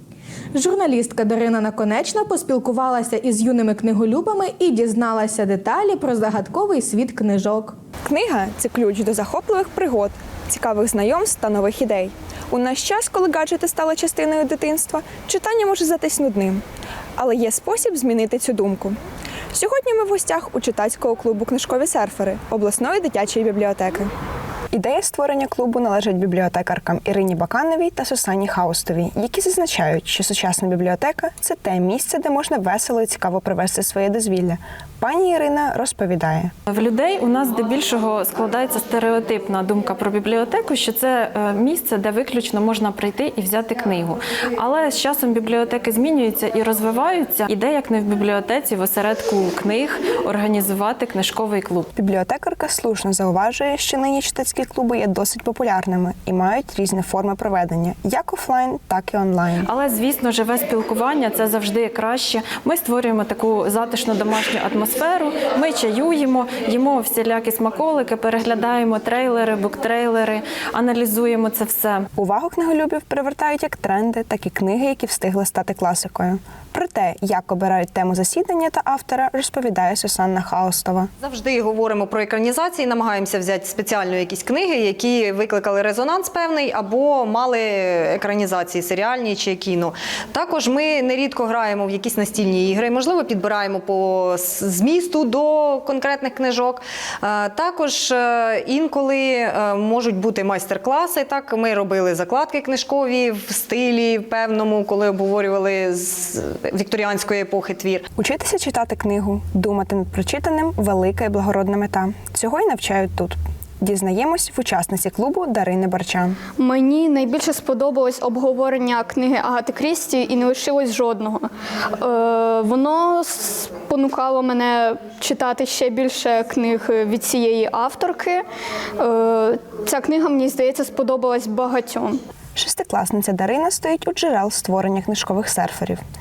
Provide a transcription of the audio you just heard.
Журналістка Дарина Наконечна поспілкувалася із юними книголюбами і дізналася деталі про загадковий світ книжок. Книга це ключ до захопливих пригод, цікавих знайомств та нових ідей. У наш час, коли гаджети стали частиною дитинства, читання може здатись нудним. Але є спосіб змінити цю думку. Сьогодні ми в гостях у читацького клубу Книжкові серфери обласної дитячої бібліотеки. Ідея створення клубу належить бібліотекаркам Ірині Бакановій та Сусані Хаустовій, які зазначають, що сучасна бібліотека це те місце, де можна весело і цікаво провести своє дозвілля. Пані Ірина розповідає. В людей у нас здебільшого складається стереотипна думка про бібліотеку, що це е, місце, де виключно можна прийти і взяти книгу. Але з часом бібліотеки змінюються і розвиваються. І де як не в бібліотеці, в осередку книг організувати книжковий клуб. Бібліотекарка слушно зауважує, що нині читацькі клуби є досить популярними і мають різні форми проведення, як офлайн, так і онлайн. Але звісно, живе спілкування це завжди краще. Ми створюємо таку затишну домашню атмосферу. Ми чаюємо, їмо всілякі смаколики, переглядаємо трейлери, буктрейлери, аналізуємо це все. Увагу книголюбів привертають як тренди, так і книги, які встигли стати класикою. Про те, як обирають тему засідання та автора, розповідає Сусанна Хаустова. Завжди говоримо про екранізації, намагаємося взяти спеціально якісь книги, які викликали резонанс певний або мали екранізації серіальні чи кіно. Також ми нерідко граємо в якісь настільні ігри, можливо, підбираємо по змісту до конкретних книжок. Е, Також е, інколи е, можуть бути майстер-класи. Так, ми робили закладки книжкові в стилі певному, коли обговорювали з вікторіанської епохи твір. Учитися читати книгу, думати над прочитаним велика і благородна мета. Цього й навчають тут. Дізнаємось в учасниці клубу Дарини Барчан. Мені найбільше сподобалось обговорення книги Агати Крісті і не лишилось жодного. Е, воно спонукало мене читати ще більше книг від цієї авторки. Е, ця книга, мені здається, сподобалась багатьом. Шестикласниця Дарина стоїть у джерел створення книжкових серферів.